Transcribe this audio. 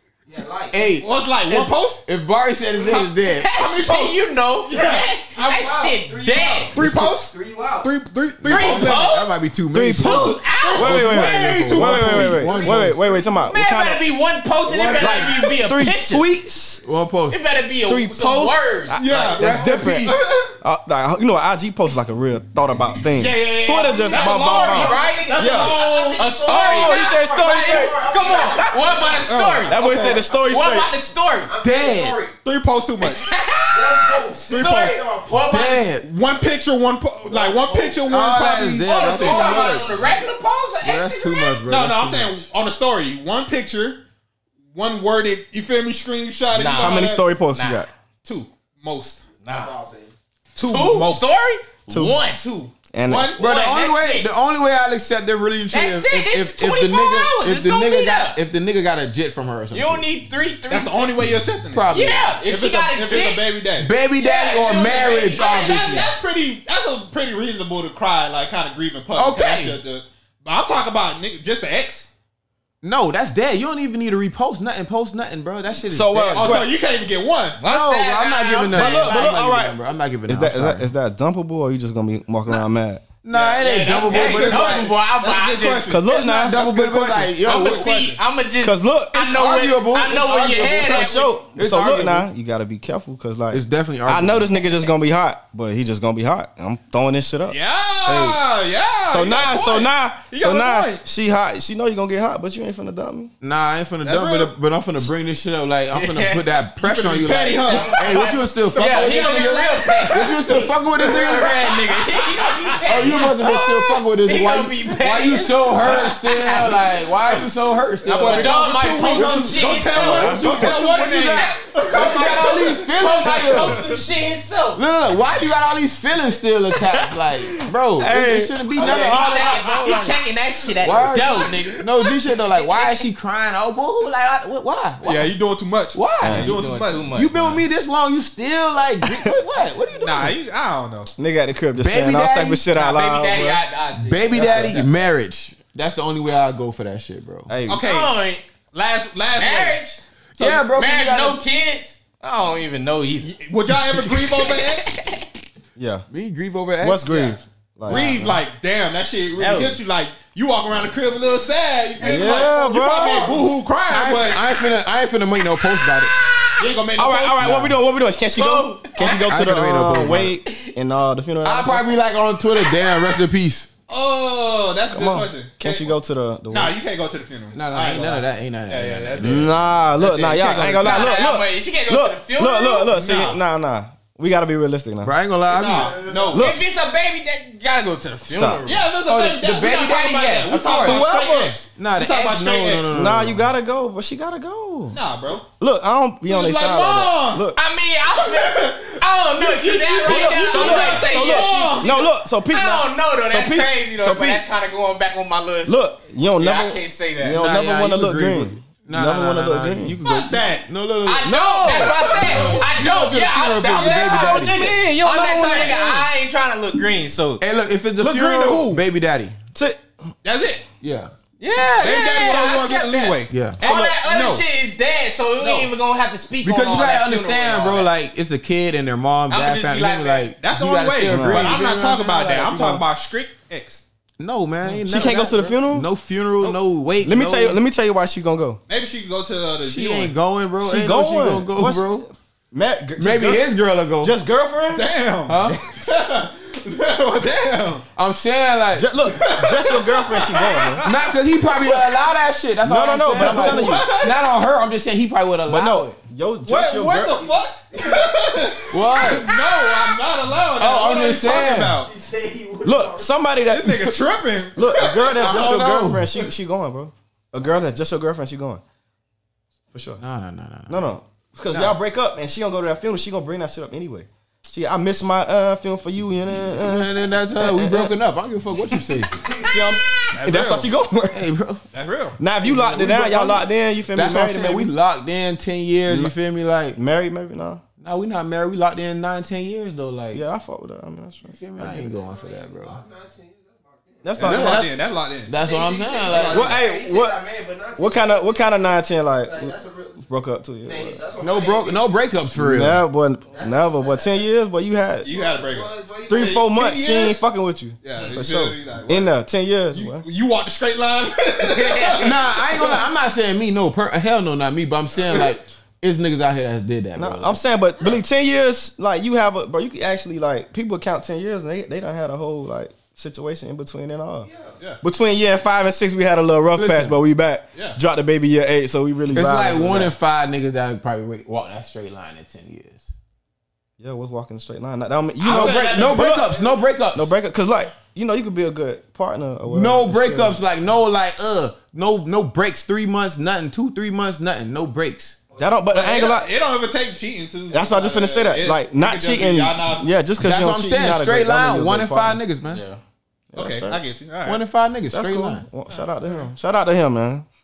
Yeah, like. Hey, Well, it's like one post, if Barry said his nigga's dead, That shit, you know, that, I'm that wild. shit Three dead. three posts, Three wild. three, three, three Three posts. posts? that might be too many. Three Two posts. hours. Wait, wait, wait, Way wait, wait, too much wait, wait, wait, One wait, wait, wait, wait. Talking about Man, it what kind better of be one post and it One- better like, be, be a three picture. tweets? One post. It better be a, Three some posts? Ah, words. I- Yeah, That's different. Uh, like, you know, IG posts like a real thought about thing. Yeah, yeah, yeah. Twitter just That's bum, bum, large, bum. right? That's Yeah. long. a story. Oh, he said story straight. Come on. What about a story? That boy said the story what straight. about the story? Dead. Sorry. Three posts too much. Three What about Dead. One picture, one po- like one picture, one Oh, that probably. is dead. Oh, That's you too talking much. about on the regular post or Bro, That's too Instagram? much, No, bro. That's no, I'm too saying much. on a story, one picture, one worded. You feel me? Screenshot. it, you Nah. know How many that? story posts you Nah. got? Two most. Nah. Two, Two most. story? Two. One. Two. And One. Bro, the Boy, only that's way it. the only way I'll accept that really true That's if, it. It's if, if, if the 24 nigga hours. if It's the gonna nigga be got that. if the nigga got a jet from her or You something. don't need three, three. That's the only way you're accepting it. Probably. Yeah, if, If she it's, a, got a if it's a kid. baby daddy. Baby daddy Yeah, or if it was a marriage, baby daddy, That- obviously. that's pretty. That's a pretty reasonable to cry like kind of grieving public. Okay. That shit, the- but I'm talking about nigga, just the ex. No, that's dead. You don't even need to repost nothing, post nothing, bro. That shit is So, uh, dead. Oh, Right. so you can't even get one. I'm No, saying, Oh, I'm not nah, giving I'm that. saying, But look, like, but look, alright. I'm not giving is that. that, is that is that dumpable or you just gonna be walking around mad? Nah, it ain't Yeah, double, that's- but it's that's like Boy, I'm, That's a I good just, question. Cause look now, double, but it's like yo, I'ma what- see. I'ma just. cause look, I know where- arguable. I know where It's your head arguable. at. so It's so look arguable. now, you gotta be careful cause like It's definitely I arguable. know this nigga just gonna be hot, but he just gonna be hot. I'm throwing this shit up. Yeah, yeah. So you got nah, a so point. nah, You so got a nah, point. she hot. She know you gonna get hot, but you ain't finna dump me. Nah, I ain't finna That's dump, but, real. but I'm finna bring this shit up. Like I'm finna Yeah. put that pressure finna on be you. Like, petty, huh? hey, what you still fucking Yeah, with he this gonna be nigga? real petty. What you still fucking with this nigga? He gonna be Oh, you petty. must have been still fucking with this. He Why, gonna you- be why petty. you so hurt still? Like, why are you so hurt still? boy Like, been Dog Two might weeks. post some shit Don't tell one. Don't himself. tell one. you got, Dog you might got all post- these feelings Dog might still. post some shit himself. Look, why do you got all these feelings still attached? Like, bro, Hey. it, it shouldn't be nothing. Yeah, all he, that. checking, he checking that shit at Why? the door, nigga. No, G shit though. Like, why is she crying? Oh, boo! Like, I, wh- why? Why? Yeah, you doing too much. Why? You doing too much. You been with me this long, you still like what? What, what are you doing? Nah, you, I don't know. Nigga at the crib just Baby saying all type daddy? of shit Nah, out loud. baby daddy, bruh. I, I see. Baby daddy, marriage. That's the only way I go for that shit, bro. Hey, Okay, Hey. last last Marriage? yeah, bro. Marriage, you gotta- no kids? I don't even know either. one. Would y'all ever grieve over ex? Yeah. Me grieve over ex. What's grieve? Like, Grieve like damn that shit That really was- hit you like you walk around the crib a little sad you feel me? Yeah, like, you bro. probably ain't boo hoo I crying ain't, but I ain't finna. I ain't finna make no post about it. you ain't gonna make no All right, post. all right. What we doing? What we doing? Can she go? Can she go I to ain't the finna make no uh, bull, wake and uh, the funeral? I'll probably be like on Twitter. Damn, rest in peace. oh that's a Come good on. question Can she go to the? the nah you can't go to the funeral No, no, I ain't none of that. Ain't none of yeah yeah that. that's wake? Nah, look, nah, y'all. I ain't gonna lie. Look, Nah, look, wait, she can't go to the look, funeral. look, look, look. See, Nah. nah, nah. We gotta be realistic now. Bro, I ain't gonna lie. I be, Nah, no Look. If it's a baby, that gotta go to the funeral. Stop. yeah there's a Oh, baby the dad. We baby not daddy, talking about yeah, that. we talking of course. about straight Whoever. ex Nah, we the talking ex, about straight no, no, ex no, no. Nah, you gotta go, but she gotta go. nah bro Look, I don't be on You like, their side. Like that. Mom, Look, I mean, I feel, I don't know. You- See that you- right you- now, so I'm look, gonna say so look, yes. she- no, look. So Pete, I don't know though. So That's Pete- crazy though. so but Pete- that's kind of going back on my list. look, you don't yeah, never. I can't say You that. don't Nah, never yeah, want to you look agree with green. me. You Nah, never nah, want to nah, look nah. green. You can fuck go. that No, look, look, I look. don't. That's what I said. I don't. You Yeah, don't feel I'm, I'm the that funeral type if of it's your baby daddy. nigga. You don't I'm know that who type of it nigga. is. I ain't trying to look green. So Hey, look, if it's the Look green to funeral, who? baby daddy. Sit. that's it Yeah. yeah, yeah, baby daddy so you yeah, gonna get the leeway Yeah. All that other no. shit is dead, so we No. ain't even gonna have to speak Because on all you gotta that funeral and understand, all bro. that. Like it's a kid and their mom, I'ma dad, just family. be like, Like, man, that's the you only gotta way still agree, but I'm you not know talking what about that Like, I'm you talking gonna- about strict ex No man, ain't She none of can't go that, to the bro. funeral? No funeral, no wake. Let me no- tell you. Let me tell you why she gonna go. maybe she could go to uh, the She viewing. ain't going, bro. She Ain't no going. She gonna go, What's- bro. Matt, g- just Maybe girl- his girl will go. just girlfriend. damn huh damn I'm saying like Ju- look, just your girlfriend. She going. Man. not because he probably would allow that shit. That's No, all no, I'm no, saying. but I'm Like, telling you. not on her. I'm just saying he probably would allow. But no, it. yo, just what, your what girl. the fuck what? No, I'm not allowed. That's Oh, I'm what I'm just talking saying. about. He said he was. look, somebody that This nigga tripping. look a girl that's just I your don't know. girlfriend. She she going, bro. A girl that's just your girlfriend. She going. For sure. No, no, no, no. No, no. Because y'all break up and she gonna go to that funeral. She gonna bring that shit up anyway. She, I miss my uh film for you. You know. Uh, And then that's her. We broken up. I don't give a fuck what you say. see what I'm saying? that's why she going. hey, bro. That's real. Now if you locked it down, y'all locked in. You feel me? That's what I'm married, saying. We maybe? locked in ten years. You feel me? Like, married, maybe nah. no, we not married. We locked in nine, ten years though. Like, Yeah, I fuck with that. I mean, that's right. feel me? I ain't going for that, bro. That's not. That's locked That's, in. That's locked in. That's what I'm saying. Like, what? Hey, what? What kind of what kind of nine ten like That's a real. broke up two years? no broke, no breakups for real. Never, but never, but ten years, but you had you had to break up. three, four months. She ain't years? fucking with you. Yeah, for you sure. feel me? Like, In there, ten years. boy. You, you walked the straight line. Nah, I ain't gonna. Lie. I'm not saying me. No, per, hell no, not me. But I'm saying like, it's niggas out here that did that. No, bro. I'm saying, but believe ten years, like you have a bro, you can actually like people count ten years and they they done had a whole like situation in between and all. Yeah. Between year five and six, we had a little rough Listen. pass, but we back. Yeah. Dropped the baby year eight, so we really. It's vibing like with one that. in five niggas that probably wa- walk that straight line in ten years. yeah, was walking the straight line. That don't mean- you I know, said break, that No to Brooke. breakups. No breakups. no breakup, cause like you know you could be a good partner. Or whatever, No and still- breakups. Like no, like uh, no, no breaks. Three months, nothing. Two, three months, nothing. No breaks. That don't, but, I It ain't gonna don't, lie. it don't even take cheating to. That's what I just finna say that. It- like it not could just be cheating. y'all not- yeah, just cause That's you don't what I'm cheat, saying. you're not a Straight great- don't mean line. you're a One great in five partner. niggas, man. Yeah. Okay, straight. I get you. All right. One in five niggas. That's straight cool. line. Well, shout out to him. Shout out to him, man.